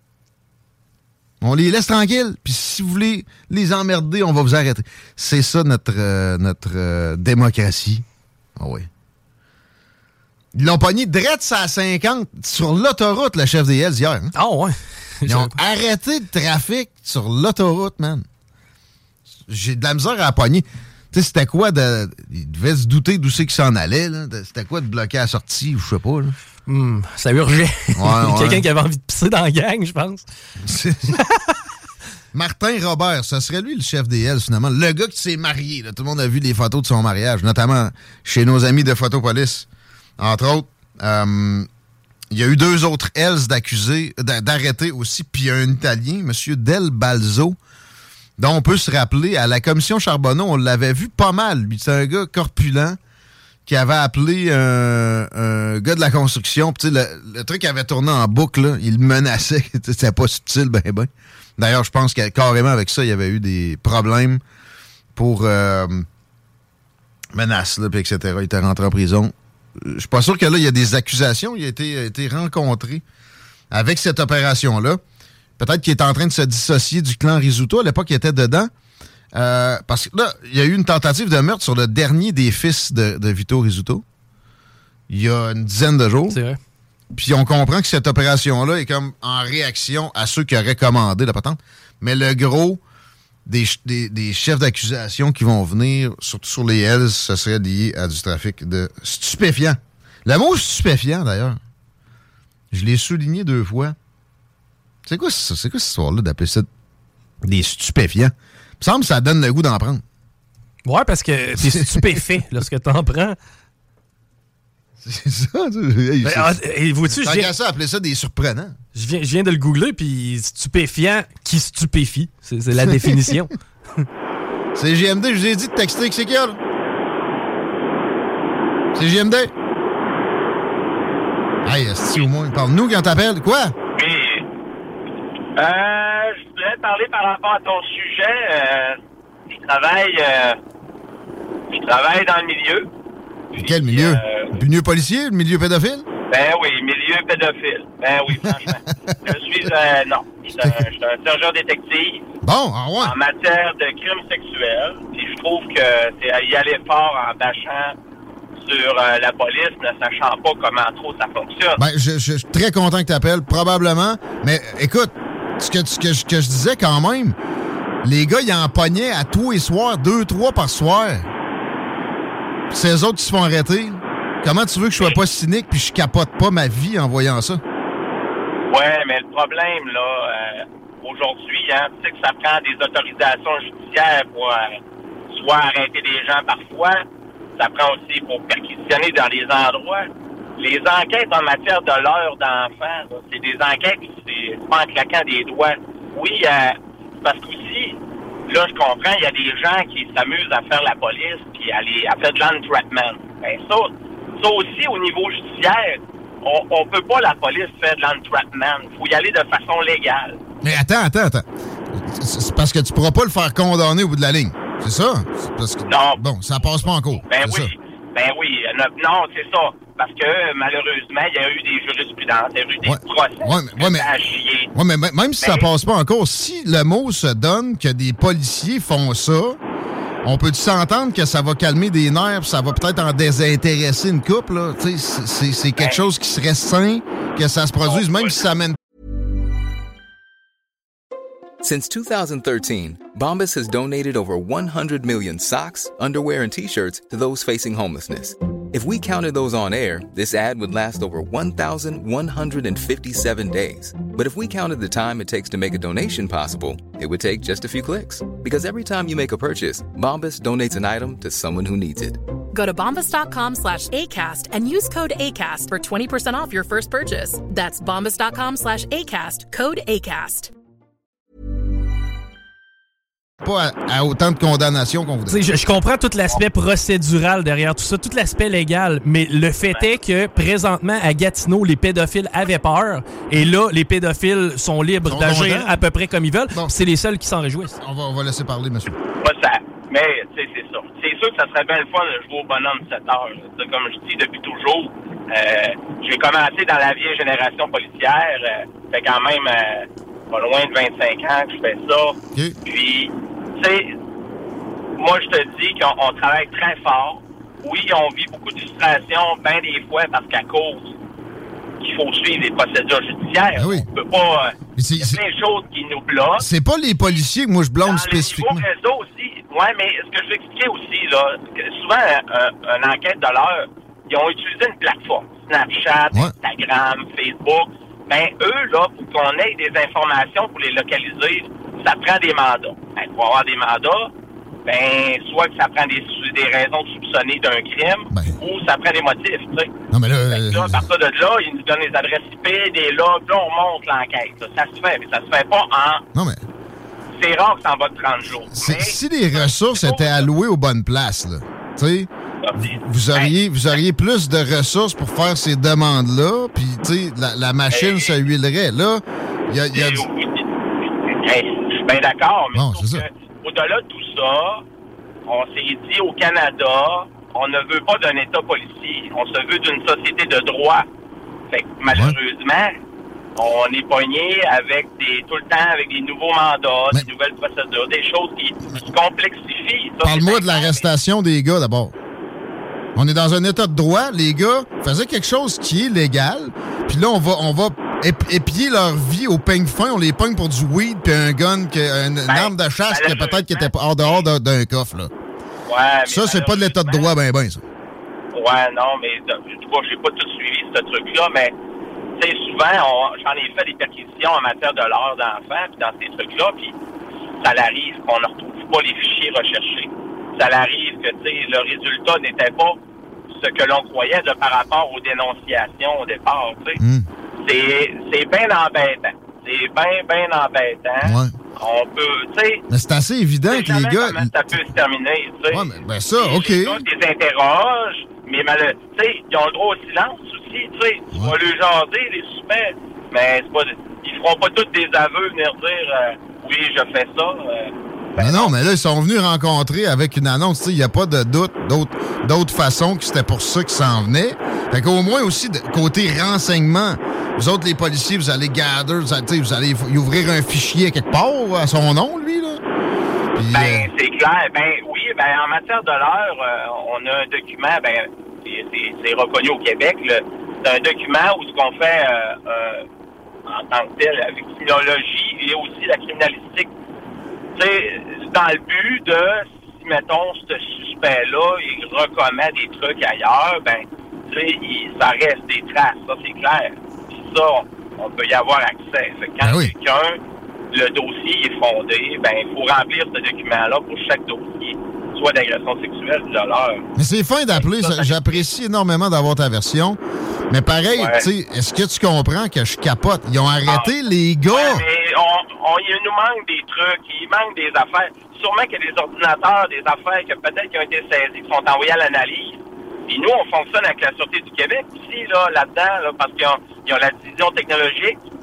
On les laisse tranquilles. Puis si vous voulez les emmerder, on va vous arrêter. C'est ça notre, euh, notre euh, démocratie. Ah oui. Ils l'ont pogné direct à 50 sur l'autoroute, le chef des Hells, hier. hein. Ah ouais. Ils ont arrêté le trafic sur l'autoroute, man. J'ai de la misère à la pogner. Tu sais, c'était quoi de. Il devait se douter d'où c'est qu'il s'en allait, là. C'était quoi de bloquer la sortie, ou je sais pas, là. Hmm, ça urgeait. ouais. Quelqu'un qui avait envie de pisser dans la gang, je pense. Martin Robert, ce serait lui le chef des Hells, finalement. Le gars qui s'est marié. là. Tout le monde a vu les photos de son mariage, notamment chez nos amis de Photopolis. Entre autres, euh, il y a eu deux autres Hells d'accusés, d'a- d'arrêtés aussi, puis un Italien, M. Del Balzo, dont on peut se rappeler, à la commission Charbonneau, on l'avait vu pas mal. Lui, c'est un gars corpulent qui avait appelé un, un gars de la construction. Le, le truc avait tourné en boucle. là. Il menaçait. C'était pas subtil, ben ben. D'ailleurs, je pense que carrément avec ça, il y avait eu des problèmes pour euh, menaces, là, etc. Il était rentré en prison. Je suis pas sûr que là, il y a des accusations. Il a été, a été rencontré avec cette opération-là. Peut-être qu'il est en train de se dissocier du clan Risuto. À l'époque, il était dedans. Euh, parce que là, il y a eu une tentative de meurtre sur le dernier des fils de, de Vito Rizzuto. Il y a une dizaine de jours. C'est vrai. Puis on comprend que cette opération-là est comme en réaction à ceux qui auraient commandé la patente. Mais le gros des, des- des chefs d'accusation qui vont venir, surtout sur les Hells, ce serait lié à du trafic de stupéfiants. Le mot stupéfiant, d'ailleurs. Je l'ai souligné deux fois. C'est quoi ça? C'est quoi cette histoire-là d'appeler ça des stupéfiants? Il me semble que ça donne le goût d'en prendre. Ouais, parce que t'es stupéfait lorsque t'en prends. C'est ça. tu- Ben, c'est- ah, et vois-tu, je viens, ça, appeler ça des surprenants. je viens- je viens de le googler, puis stupéfiant qui stupéfie. C'est la définition. C'est JMD, je vous ai dit de texter que c'est qu'il. C'est JMD. Hey, si au moins, parle-nous quand t'appelles. Quoi? Euh, je voulais parler par rapport à ton sujet. Euh, je travaille, euh, je travaille dans le milieu. Quel milieu? euh, Le milieu policier? Le milieu pédophile? Ben oui, milieu pédophile. Ben oui, franchement. je suis, euh, non, je suis un, un sergent détective Bon, ah ouais. en matière de crimes sexuels. Puis je trouve que c'est à y aller fort en bâchant sur euh, la police, ne sachant pas comment trop ça fonctionne. Ben, je, je- je suis très content que t'appelles, probablement. Mais écoute, ce que, ce que, je- que je disais quand même, les gars, ils en pognaient à tous les soirs, deux, trois par soir. Puis ces autres qui se font arrêter. Comment tu veux que je sois pas cynique puis je capote pas ma vie en voyant ça? Ouais, mais le problème, là, euh, aujourd'hui, hein, tu sais que ça prend des autorisations judiciaires pour euh, soit arrêter des gens parfois, ça prend aussi pour perquisitionner dans les endroits. Les enquêtes en matière de l'heure d'enfant, c'est des enquêtes qui c'est pas en claquant des doigts. Oui, euh, parce qu'aussi, là, je comprends, il y a des gens qui s'amusent à faire la police puis à, les, à faire de l'entrapment. Ben ça, ça aussi, au niveau judiciaire, on, on peut pas, la police, faire de l'entrapment. Il faut y aller de façon légale. Mais attends, attends, attends. C'est parce que tu pourras pas le faire condamner au bout de la ligne. C'est ça? Parce que, Non. Bon, ça passe pas en cours. Ben oui. Ben oui. euh, Non, c'est ça. Parce que, euh, malheureusement, il y a eu des jurisprudences, il y a eu des Ouais. procès. Ouais, mais- ouais, mais- a chié. Ouais, mais même si ça Ben- passe pas encore, si le mot se donne que des policiers font ça, on peut s'entendre que ça va calmer des nerfs, ça va peut-être en désintéresser une couple, là? Tu sais, c'est- quelque Ben- chose qui serait sain que ça se produise, même si ça mène Since 2013, Bombas has donated over 100 million socks, underwear, and t shirts to those facing homelessness. If we counted those on air, this ad would last over 1,157 days. But if we counted the time it takes to make a donation possible, it would take just a few clicks. Because every time you make a purchase, Bombas donates an item to someone who needs it. Go to bombas.com slash ACAST and use code ACAST for 20% off your first purchase. That's bombas.com slash ACAST, code ACAST. Pas à, à autant de condamnations qu'on voudrait. je, je comprends tout l'aspect procédural derrière tout ça, tout l'aspect légal, mais le fait est que présentement à Gatineau, les pédophiles avaient peur, et là, les pédophiles sont libres d'agir à peu près comme ils veulent. Bon. C'est les seuls qui s'en réjouissent. On va, on va laisser parler, monsieur. Pas ça. Mais, tu sais, c'est ça. C'est sûr que ça serait bien le fun de jouer au bonhomme 7 heures. Comme je dis depuis toujours, euh, j'ai commencé dans la vieille génération policière. Euh, fait quand même euh, pas loin de 25 ans que je fais ça. Puis, tu sais, moi, je te dis qu'on on travaille très fort. Oui, on vit beaucoup de frustration, bien des fois, parce qu'à cause qu'il faut suivre les procédures judiciaires. Ben oui. On peut pas... euh, Il y a plein de choses qui nous bloquent. C'est pas les policiers que moi je blâme spécifiquement. les nouveaux réseaux aussi. Ouais, mais ce que je veux expliquer aussi, là, que souvent, un- une enquête de l'heure, ils ont utilisé une plateforme. Snapchat, Ouais. Instagram, Facebook. Ben, eux, là, pour qu'on ait des informations pour les localiser, ça prend des mandats. Ben, pour avoir des mandats, ben, soit que ça prend des, des raisons de soupçonner d'un crime, Ben. ou ça prend des motifs, tu sais. Non, mais là, là, euh, à partir de là, ils nous donnent les adresses IP, des logs, là, on monte l'enquête. Ça se fait, mais ça se fait pas en... non, mais C'est rare que ça en va de 30 jours. Mais- si les ressources étaient allouées aux bonnes places, là, tu sais, vous auriez, vous auriez plus de ressources pour faire ces demandes-là, puis, tu sais, la, la machine se huilerait. Là, il y a, y a bien d'accord, mais ça. au-delà de tout ça, on s'est dit au Canada, on ne veut pas d'un État policier, on se veut d'une société de droit. Fait que malheureusement, on est pogné avec des tout le temps avec des nouveaux mandats, Mais- des nouvelles procédures, des choses qui se complexifient. Ça, Parle-moi de l'arrestation des gars d'abord. On est dans un état de droit, les gars faisaient quelque chose qui est légal, puis là on va on va ép- épier leur vie au peigne fin, on les pogne pour du weed puis un gun, que, une, Ben, arme de chasse ben, qui peut-être qui était pas hors dehors d'un- coffre là. Ouais, mais Ça c'est pas de l'état de droit ben ben ça. Ouais, non, mais tout cas, j'ai pas tout suivi ce truc-là, mais tu sais, souvent, j'en ai fait des perquisitions en matière de l'heure d'enfant, puis dans ces trucs-là, puis ça arrive qu'on ne retrouve pas les fichiers recherchés. Ça arrive que, tu sais, le résultat n'était pas ce que l'on croyait de par rapport aux dénonciations au départ. Hmm. C'est, c'est bien embêtant. C'est bien, bien embêtant. Ouais. On peut, tu sais, Mais c'est assez évident que les gars. comment ça peut se terminer, tu sais. Ouais, mais ben ça, Les OK. gars, les interroges, mais mal- tu sais, ils ont le droit au silence aussi, tu sais. Tu vas les jaser, les suspects, mais c'est pas, ils feront pas tous des aveux venir dire, euh, oui, je fais ça. euh. Non, non, mais là, ils sont venus rencontrer avec une annonce. Il n'y a pas de doute d'autre façon que c'était pour ça qu'ils s'en venaient. Fait qu'au moins aussi, de- côté renseignement, vous autres, les policiers, vous allez gather, vous allez, vous allez y ouvrir un fichier quelque part à son nom, lui, là. Puis, Ben, euh, c'est clair. Ben, oui, ben, en matière de l'heure, euh, on a un document, ben, c'est- c'est c'est reconnu au Québec, là. C'est un document où ce qu'on fait euh, euh, en tant que tel, avec criminologie et aussi la criminalistique. Sais, dans le but de, si, mettons, ce suspect-là, il recommet des trucs ailleurs, ben, tu sais, il- ça reste des traces, ça, c'est clair. Puis ça, on, on peut y avoir accès. Fait quand Ben oui. quelqu'un, le dossier est fondé, ben, il faut remplir ce document-là pour chaque dossier, soit d'agression sexuelle de. Mais c'est fin d'appeler. ça- J'apprécie énormément d'avoir ta version. Mais pareil, Ouais. tu sais, est-ce que tu comprends que je capote? Ils ont arrêté les gars. Ouais, mais on, on- il nous manque des trucs, il manque des affaires. Sûrement qu'il y a des ordinateurs, des affaires que peut-être qui ont été saisies, qui sont envoyées à l'analyse. Puis nous, on fonctionne avec la Sûreté du Québec aussi, là, là-dedans, là, parce qu'ils ont, la division technologique